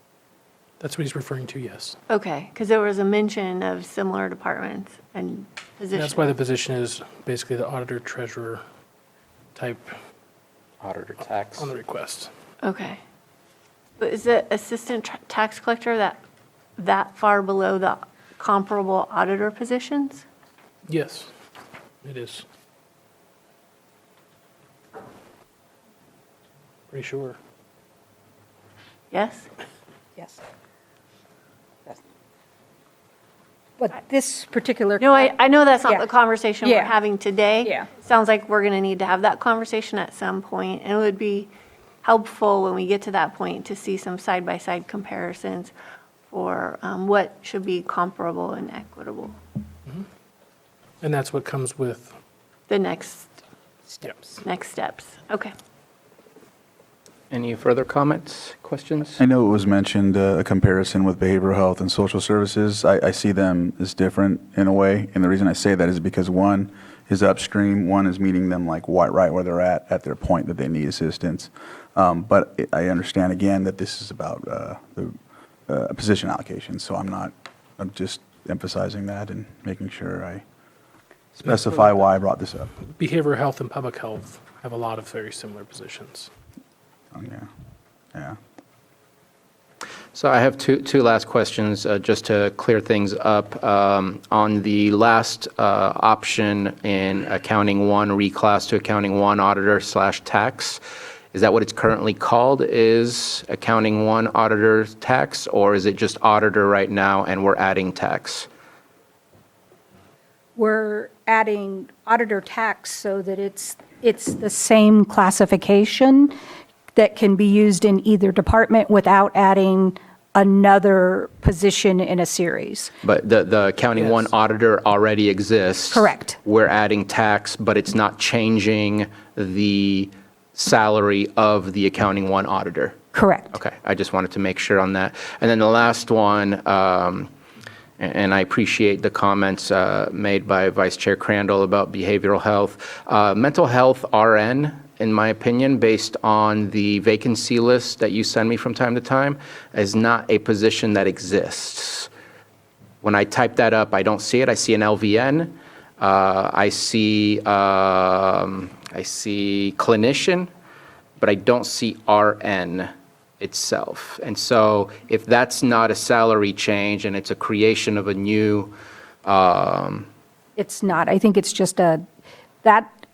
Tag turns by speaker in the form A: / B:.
A: That's what he's referring to, yes.
B: Okay, because there was a mention of similar departments and
A: And
B: positions.
A: that's why the position is basically the auditor treasurer type
C: Auditor tax.
A: on the request.
B: Okay. But is the assistant tr- tax collector that, that far below the comparable auditor positions?
A: Yes, it is. Pretty sure.
B: Yes?
D: Yes. Yes. But this particular.
B: No, I, I know that's not
D: Yeah.
B: the conversation we're
D: Yeah.
B: having today.
D: Yeah.
B: Sounds like we're going to need to have that conversation at some point, and it would be helpful when we get to that point to see some side-by-side comparisons for um, what should be comparable and equitable,
A: And that's what comes with,
B: the next,
D: Steps.
B: next steps. Okay.
C: Any further comments, questions?
E: I know it was mentioned, uh, a comparison with behavioral health and social services. I, I see them as different in a way, and the reason I say that is because one is upstream, one is meeting them like wi- right where they're at, at their point that they need assistance. Um, But I- I understand again that this is about uh, the uh, position allocation, so I'm not, I'm just emphasizing that and making sure I specify why I brought this up.
A: behavioral health and public health have a lot of very similar positions.
E: Um, Yeah, yeah.
C: So I have two, two last questions, uh, just to clear things up. Um, On the last uh, option in accounting one, reclass to accounting one auditor slash tax, is that what it's currently called, is accounting one auditor tax? Or is it just auditor right now and we're adding tax?
D: We're adding auditor tax so that it's, it's the same classification that can be used in either department without adding another position in a series.
C: But the, the accounting one
A: Yes.
C: auditor already exists.
D: Correct.
C: We're adding tax, but it's not changing the salary of the accounting one auditor.
D: Correct.
C: Okay, I just wanted to make sure on that. And then the last one, um, a- and I appreciate the comments uh, made by Vice Chair Crandall about behavioral health. Uh, Mental health RN, in my opinion, based on the vacancy list that you send me from time to time, is not a position that exists. When I type that up, I don't see it. I see an LVN. Uh, I see, um, I see clinician, but I don't see RN itself. And so if that's not a salary change and it's a creation of a new, um,
D: It's not. I think it's just a, that,